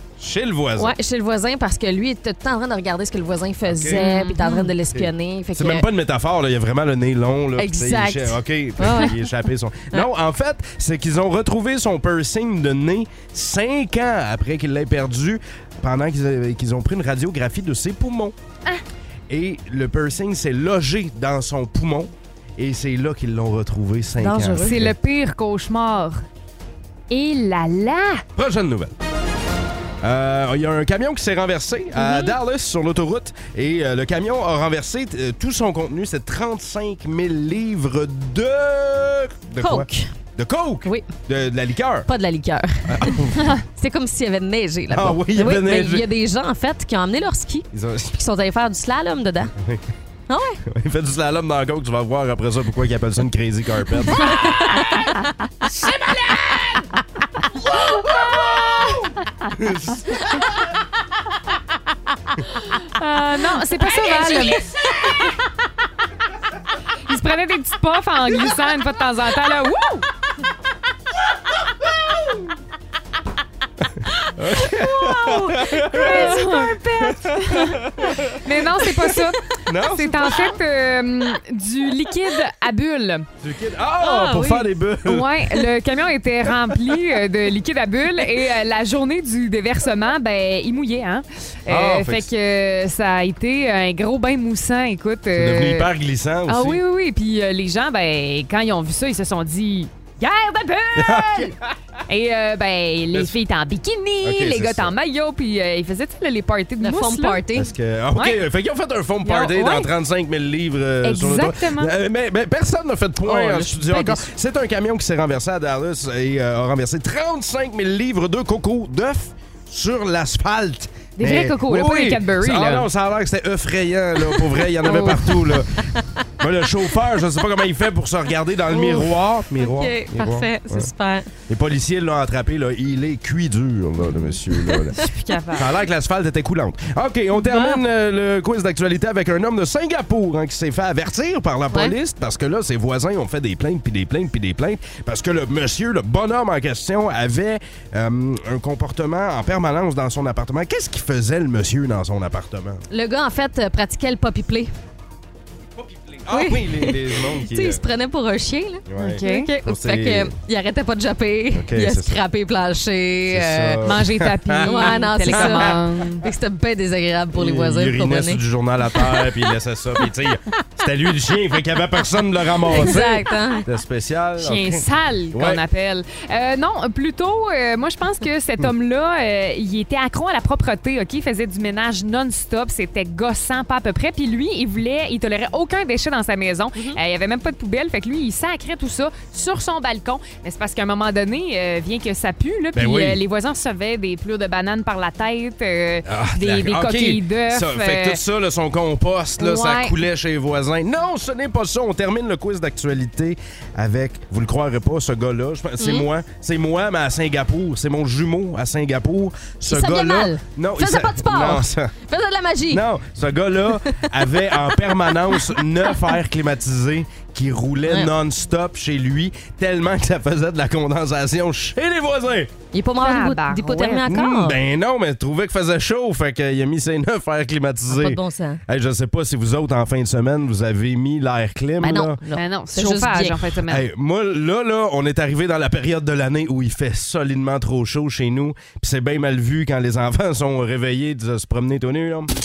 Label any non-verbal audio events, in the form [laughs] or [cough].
Chez le voisin. Ouais, chez le voisin, parce que lui, il était tout le temps en train de regarder ce que le voisin faisait, Ok. puis il était en train de Mhm. l'espionner. Fait C'est que- même pas une métaphore, là. il y a vraiment le nez long. Là, puis, tu sais, Exact. il écha- OK, puis Ouais, il [laughs] ouais. a échappé son... Non, en fait, c'est qu'ils ont retrouvé son piercing de nez cinq ans après qu'il l'ait perdu, pendant qu'ils avaient- qu'ils ont pris une radiographie de ses poumons. Ah. Et le piercing s'est logé dans son poumon, et c'est là qu'ils l'ont retrouvé cinq ans. après. C'est le pire cauchemar. Et là là! Prochaine nouvelle. Euh, Il y a un camion qui s'est renversé à Dallas sur l'autoroute et euh, le camion a renversé euh, tout son contenu, c'est 35 000 livres de... De quoi? Coke. De coke? Oui. De, de la liqueur? Pas de la liqueur. [laughs] c'est comme s'il y avait neigé là-bas. Ah oui, il y avait mais neigé. Il y a des gens, en fait, qui ont emmené leur ski, Ils ont... [laughs] puis qui sont allés faire du slalom dedans. Ah ouais? Il fait du slalom dans la coke, tu vas voir après ça pourquoi ils appellent ça une crazy carpet. Euh, non, c'est pas ça, Val. [laughs] Il se prenait des petits puffs en glissant une fois de temps en temps. Là. Wouh! Wow! Crazy carpet! Mais non, c'est pas ça. Non, [laughs] c'est en fait euh, du liquide à bulles. Du liquide- Ah, pour faire des bulles. Ouais, le camion était rempli euh, de liquide à bulles et euh, la journée du déversement, ben, il mouillait, hein. Euh, Ah, fait, fait que euh, ça a été un gros bain moussant, écoute. C'est devenu euh, hyper glissant aussi. Ah oui, oui, oui. Puis euh, les gens, ben, quand ils ont vu ça, ils se sont dit Guerre de [laughs] Ah, bulles! Et euh, ben, les filles étaient en bikini, Ok, les c'est gars étaient ça. en maillot, puis euh, ils faisaient tu sais, là, les parties de Le mousse. foam là. party. Parce que, ah, OK, Ouais. fait qu'ils ont fait un foam Ils ont- party ouais. dans 35 000 livres euh, sur le toit. Exactement. Euh, mais, mais personne n'a fait de point Oh, là, en je suis studio bien encore. déçu. C'est un camion qui s'est renversé à Dallas et euh, a renversé 35 000 livres de coco d'œufs sur l'asphalte. Des vrais cocos, là, pas des Cadbury, Ah là. non, ça a l'air que c'était effrayant, là. Pour vrai, il y en avait Oh. partout, là. Mais le chauffeur, je sais pas comment il fait pour se regarder dans Oh. le Ouf. miroir. Miroir. OK, miroir, parfait, c'est ouais. super. Les policiers l'ont attrapé, là. Il est cuit dur, là, le monsieur, là, là. [laughs] Je suis capable. Ça a l'air que l'asphalte était coulante. OK, on termine euh, le quiz d'actualité avec un homme de Singapour hein, qui s'est fait avertir par la Ouais. police parce que là, ses voisins ont fait des plaintes, puis des plaintes, puis des plaintes, parce que le monsieur, le bonhomme en question, avait euh, un comportement en permanence dans son appartement. Qu'est-ce qu'il faisait, le monsieur, dans son appartement? Le gars, en fait, euh, pratiquait le poppy play. Ah Oui. oui, les, les mondes qui... euh, Tu sais, il se prenait pour un chien, là. Ouais. OK. Pour Fait ses- que, euh, il arrêtait pas de japper, OK, il a c'est ça. scrappé le plancher, C'est ça. Manger tapis, ouais, non, c'est ça. télécommande. Fait que c'était bien désagréable pour les Il- voisins, Il vous urinait comprenez? sur du journal à terre, puis il laissait ça. Puis, tu sais, c'était lui le chien, fait qu'il n'y avait personne de le ramasser. Exact, hein. C'était spécial. Chien Ok. sale qu'on Ouais. appelle. Euh, non, plutôt, euh, moi je pense que cet Hmm. homme-là, euh, il était accro à la propreté, ok. Il faisait du ménage non-stop, c'était gossant pas à peu près. Puis lui, il voulait, il tolérait aucun déchet dans sa maison. Euh, il y avait même pas de poubelle, fait que lui, il sacrait tout ça sur son balcon. Mais c'est parce qu'à un moment donné, euh, vient que ça pue, là, Ben puis oui. euh, les voisins recevaient des plures de bananes par la tête, euh, Ah, des, la- des OK. coquilles d'œufs. Ça, Fait que euh, tout ça, là, son compost, là, ça Ouais. coulait chez les voisins. scène. Non, ce n'est pas ça. On termine le quiz d'actualité avec, vous le croirez pas, ce gars-là. Je pense- C'est Mhm. moi. C'est moi, mais à Singapour. C'est mon jumeau à Singapour. Ce Il s'habillait mal. Non, il Faisait s'a- pas de sport. Non, ça- Faisait de la magie. [laughs] non, ce gars-là avait en permanence neuf airs climatisés qui roulaient Ouais. non-stop chez lui, tellement que ça faisait de la condensation chez les voisins. Il est pas mort d'hypo- d'hypothermie encore. Mm, ben non, mais il trouvait que faisait chaud, fait qu'il a mis ses neuf airs climatisés. Ah, Pas de bon sens. Hey, je sais pas si vous autres, en fin de semaine, vous avez mis l'air clim. Ben non, là. non. Ben non, c'est C'est juste chauffage bien. en fait. semaine. Hey, moi, là, là, on est arrivé dans la période de l'année où il fait solidement trop chaud chez nous. Puis c'est bien mal vu quand les [laughs] enfants sont réveillés de se promener tout nu. là.